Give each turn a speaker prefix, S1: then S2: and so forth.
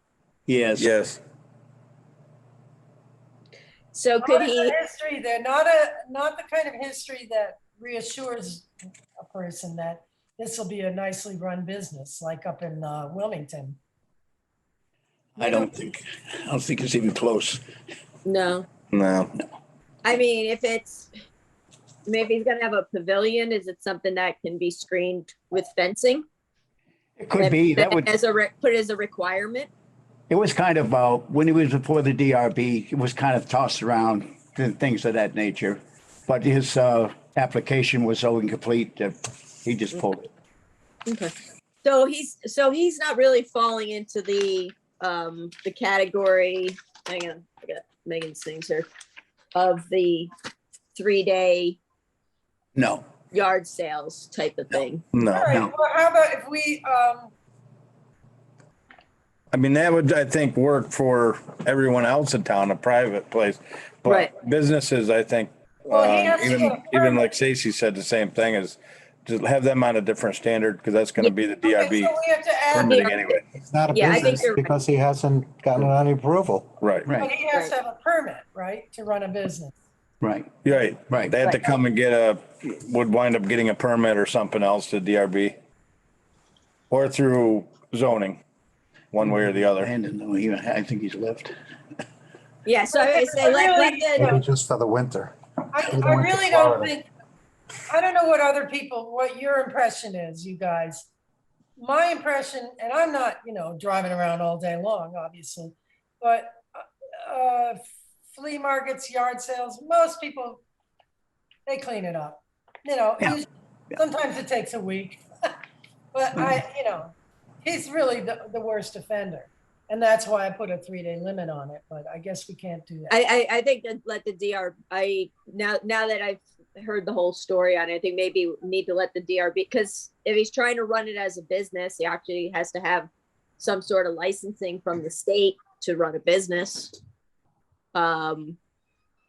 S1: Yes.
S2: Yes, Oh,
S3: So
S4: Not
S3: could
S4: the
S3: he,
S4: History, they're not a, not the kind of history that reassures a person that this will be a nicely run business, like up in uh, Wilmington.
S1: I don't think, I don't think it's even close.
S3: no,
S2: no,
S3: I mean, if it's, I mean, if he's gonna have a pavilion, is it something that can be screened with fencing?
S1: It could be, that would,
S3: As a, re- put as a requirement?
S1: it was kind of, uh, when it was before the DRB, it was kind of tossed around and things of that nature. But his, uh, application was so incomplete that he just pulled it.
S3: Okay. So he's, so he's not really falling into the, um, the category, hang on, I got Megan's things here, of the three-day
S1: No,
S3: yard sales type of thing.
S4: All
S2: no.
S1: no.
S4: right, well, how about if we, um,
S2: I mean, that would, I think, work for everyone else in town, a private place. But
S3: Right.
S2: businesses, I think,
S4: Well, he
S2: um,
S4: has to get a
S2: even, even like Stacy said, the same thing is just have them on a different standard because that's going to be the
S4: okay,
S2: DRB
S4: so we have to add,
S2: permitting anyway.
S5: It's not a
S3: Yeah, I think
S5: business
S3: you're right.
S5: because he hasn't gotten any approval.
S2: Right,
S4: but
S1: Right,
S4: he has to have a permit, right, to run a business?
S1: right,
S2: right.
S1: right.
S2: They have to come and get a, would wind up getting a permit or something else to DRB. Or through zoning, one way or the other.
S1: Brandon, no, uh, he, I think he's left.
S3: Yeah, so I would say let, let the,
S5: Maybe just for the winter.
S4: I,
S5: We
S4: I
S5: want to
S4: really don't
S5: follow.
S4: think, I don't know what other people, what your impression is, you guys. My impression, and I'm not, you know, driving around all day long, obviously, but uh, flea markets, yard sales, most people, they clean it up. You know,
S1: Yeah. Mm-hmm.
S4: usually- sometimes it takes a week. But I, you know, he's really the, the worst offender. And that's why I put a three-day limit on it, but I guess we can't do that.
S3: I, I, I think that let the DR, I, now, now that I've heard the whole story on it, I think maybe we need to let the DRB, because if he's trying to run it as a business, he actually has to have some sort of licensing from the state to run a business. Um,